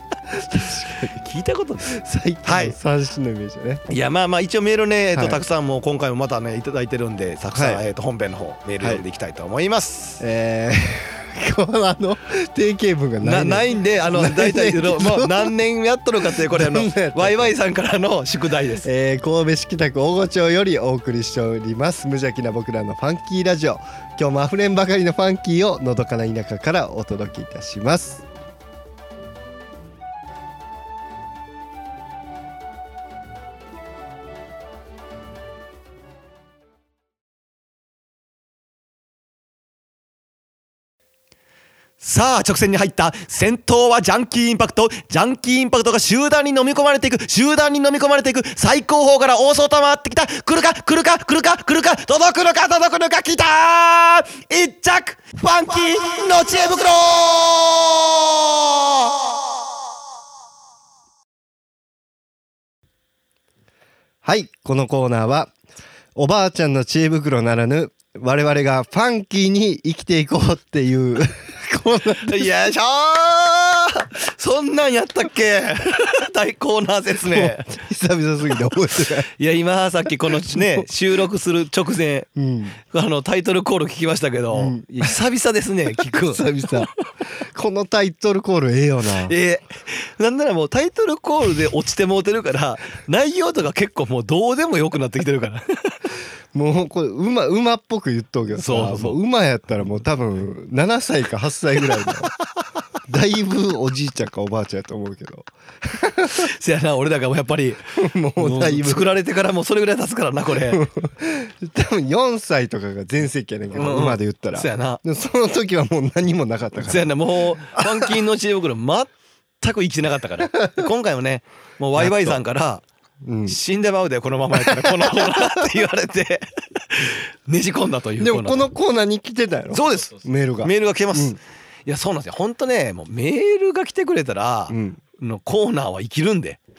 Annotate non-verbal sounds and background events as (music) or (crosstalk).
聞いたことない最は近いの三振のイメージだねいやまあまあ一応メールね、えっはと、いたくさんもう今回もまたねいただいてるんでたくさん、はいえっと、本編の方メール読んでいきたいと思います、えー (laughs) このあの定型文がなないねないんで (laughs) あの大体のもう何年やっとるかってこれあの何年やっとるワイワイさんからの宿題ですえー神戸市北区大御町よりお送りしております無邪気な僕らのファンキーラジオ今日もあふれんばかりのファンキーをのどかな田舎からお届けいたしますさあ直線に入った先頭はジャンキーインパクトジャンキーインパクトが集団に飲み込まれていく集団に飲み込まれていく最高峰から大外回ってきた来るか来るか来るか来るか届くのか届くのか来たー一着ファンキーの知恵袋はいこのコーナーはおばあちゃんの知恵袋ならぬ我々がファンキーに生きていこうっていう (laughs) コーナーよいしょーそんなんやったっ (laughs) け大コーナー説明久々すぎて覚えてないいや今さっきこの (laughs) ね収録する直前うんあのタイトルコール聞きましたけど、うんいや久々です (laughs) ね聞く久々このタイトルコールええよなえーなんならもうタイトルコールで落ちてもうてる (laughs) から内容とか結構もうどうでもよくなってきてるからもうこれ馬馬っぽく言っとくけどさそうそうも馬やったらもう多分7歳か8歳ぐらいの (laughs) だいぶおじいちゃんかおばあちゃんやと思うけどせやな俺らがもうやっぱりももううだいぶ作られてからもうそれぐらい経つからなこれ多分4歳とかが全盛期やねんけど、うんうん馬で言ったらせやなでもその時はもう何もなかったかせらやなもう「ファンキーの知恵袋」全く生きてなかったから今回もねもうワイワイさんからう「ん死んでまうでこのままやったらこのコーナー」って言われてねじ込んだというでもこのコーナーコーナーに来てたやろそうですメールがメールが来てます、うんいやそうなんですよ本当ねもうメールが来てくれたら、うんのコーナーは生きるんで。